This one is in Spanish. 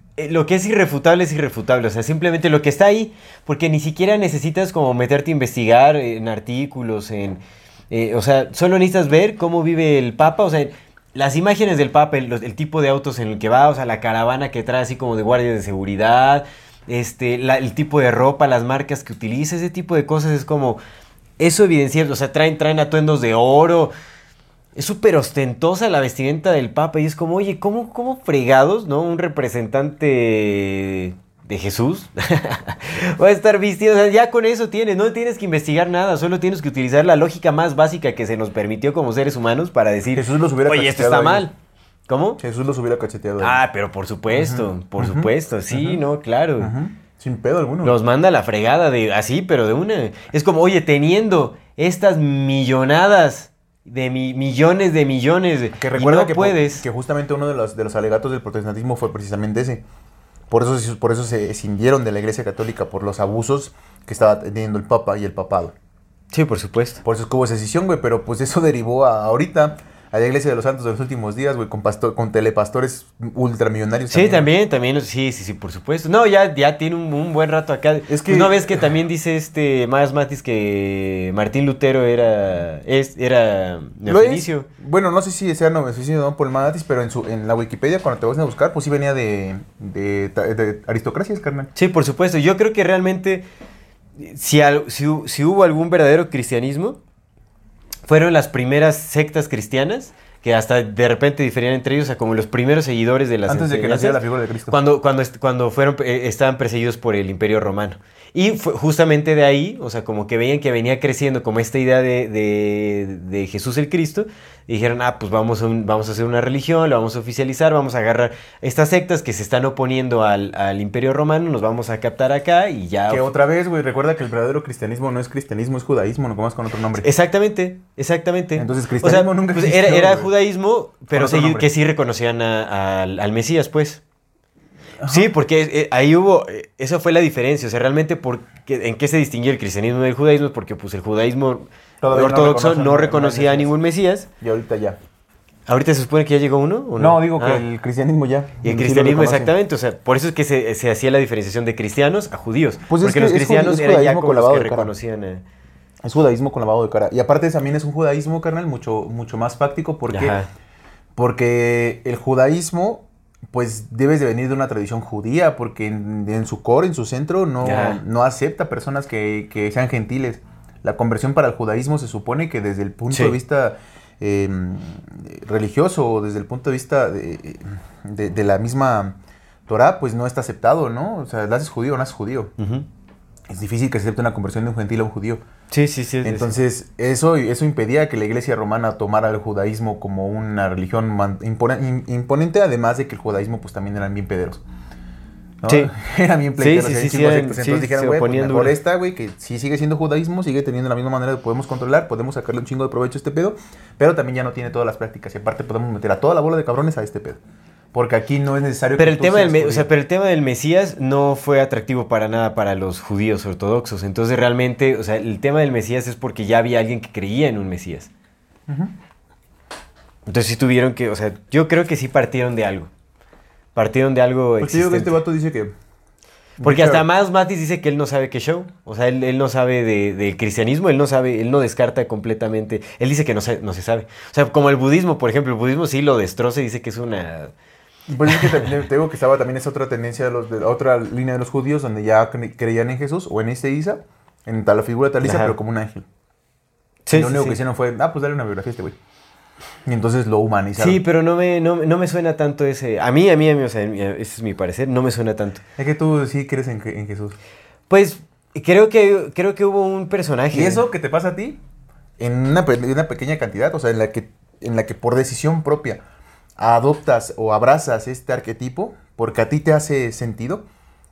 eh, lo que es irrefutable es irrefutable, o sea, simplemente lo que está ahí, porque ni siquiera necesitas como meterte a investigar en artículos, en... eh, o sea, solo necesitas ver cómo vive el Papa, o sea, las imágenes del Papa, el, tipo de autos en el que va, o sea, la caravana que trae así como de guardias de seguridad, este, el tipo de ropa, las marcas que utiliza, ese tipo de cosas es como, eso evidencia, o sea, traen, traen atuendos de oro, es súper ostentosa la vestimenta del Papa y es como, oye, ¿cómo, cómo fregados, no? Un representante de Jesús va a estar vestido, o sea, ya con eso tienes, no tienes que investigar nada, solo tienes que utilizar la lógica más básica que se nos permitió como seres humanos para decir, Jesús los hubiera oye, esto está mal. ¿Cómo? Jesús los hubiera cacheteado. Ah, pero por supuesto, por supuesto, sí, no, claro. Sin pedo alguno. Los manda a la fregada de así, pero de una. Es como, oye, teniendo estas millonadas de mi- millones de millones de- Que y recuerda no que, puedes. que justamente uno de los, de los alegatos del protestantismo fue precisamente ese. Por eso, se- por eso se escindieron de la Iglesia Católica, por los abusos que estaba teniendo el Papa y el Papado. Sí, por supuesto. Por eso es que hubo esa decisión, güey, pero pues eso derivó a ahorita a la Iglesia de los Santos de los últimos días, güey, con, pastor, con telepastores ultramillonarios. Sí, también, también, sí, sí, sí, por supuesto. No, ya, ya tiene un, un buen rato acá. Es que- ¿No ves que también dice este Más Matis que Martín Lutero era, es, era neofenicio? Bueno, no sé si sea neofenicio o no por el Manatis, pero en, su, en la Wikipedia, cuando te vas a buscar, pues sí venía de, de, de aristocracias, carnal. Sí, por supuesto. Yo creo que realmente, si, al- si, si hubo algún verdadero cristianismo, fueron las primeras sectas cristianas que hasta de repente diferían entre ellos, o sea, como los primeros seguidores de las Antes de que naciera la figura de Cristo. Cuando, cuando, cuando fueron, eh, estaban perseguidos por el Imperio Romano. Y fue justamente de ahí, o sea, como que veían que venía creciendo como esta idea de, de- de Jesús el Cristo, y dijeron, ah, pues vamos a, un- vamos a hacer una religión, la vamos a oficializar, vamos a agarrar estas sectas que se están oponiendo al, al Imperio Romano, nos vamos a captar acá y ya... Que otra vez, güey, recuerda que el verdadero cristianismo no es cristianismo, es judaísmo, no más con otro nombre. Exactamente, exactamente. Entonces, cristianismo O sea, nunca pues, existió, era, judaísmo, pero sí- que sí reconocían a- al- al Mesías, pues. Sí, porque eh, ahí hubo, eh, esa fue la diferencia, o sea, realmente por qué- en qué se distinguió el cristianismo del judaísmo, porque pues el judaísmo Todavía ortodoxo no, no reconocía a ningún Mesías. Y ahorita ya. Ahorita se supone que ya llegó uno, ¿o No, no? digo que Ah. el cristianismo ya. Y el cristianismo, exactamente, o sea, por eso es que se, se hacía la diferenciación de cristianos a judíos. Pues es porque que los es cristianos es eran ya como con los lavado que de cara. reconocían a... Es judaísmo con lavado de cara. Y aparte también es un judaísmo, carnal, mucho, mucho más práctico porque, Ajá. porque el judaísmo, pues debes de venir de una tradición judía, porque en, en su core, en su centro, no, no acepta personas que, que sean gentiles. La conversión para el judaísmo se supone que desde el punto Sí. de vista eh, religioso o desde el punto de vista de, de- de la misma Torah, pues no está aceptado, ¿no? O sea, naces judío o naces judío. Es difícil que se acepte una conversión de un gentil a un judío. Sí, sí, sí. sí. Entonces, eso, eso impedía que la iglesia romana tomara el judaísmo como una religión impone- imponente, además de que el judaísmo pues también eran bien pederos. ¿no? Sí. Eran bien Sí, pleiteros. sí, sí, sí, sí, Entonces dijeron, güey, pues mejor duro. esta, güey, que sí sigue siendo judaísmo, sigue teniendo la misma manera de podemos controlar, podemos sacarle un chingo de provecho a este pedo, pero también ya no tiene todas las prácticas. Y aparte podemos meter a toda la bola de cabrones a este pedo. Porque aquí no es necesario Pero que el, tú tema del o sea, pero el tema del Mesías no fue atractivo para nada para los judíos ortodoxos. Entonces realmente, o sea, el tema del Mesías es porque ya había alguien que creía en un Mesías. Entonces sí tuvieron que, o sea, yo creo que sí partieron de algo. Partieron de algo Porque yo creo que este vato dice que... Porque hasta más Matis dice que él no sabe qué show. O sea, él, él no sabe de, del cristianismo, él no sabe, él no descarta completamente. Él dice que no se, no se sabe. O sea, como el budismo, por ejemplo, el budismo sí lo destroza y dice que es una... Pues es que te, digo que estaba también esa otra tendencia de los de otra línea de los judíos donde ya cre- creían en Jesús o en este Isa, en tal figura de tal Isa, Ajá. pero como un ángel. Sí, y lo único sí. que hicieron fue, ah, pues dale una biografía a este güey. Y entonces lo humanizaron. Sí, pero no me, no, no me suena tanto ese... A mí, a mí, a mí, o sea, ese es mi parecer, no me suena tanto. Es que tú sí crees en, en Jesús. Pues creo que, creo que hubo un personaje... Y eso que te pasa a ti, en una, en una pequeña cantidad, o sea, en la que, en la que por decisión propia adoptas o abrazas este arquetipo, porque a ti te hace sentido,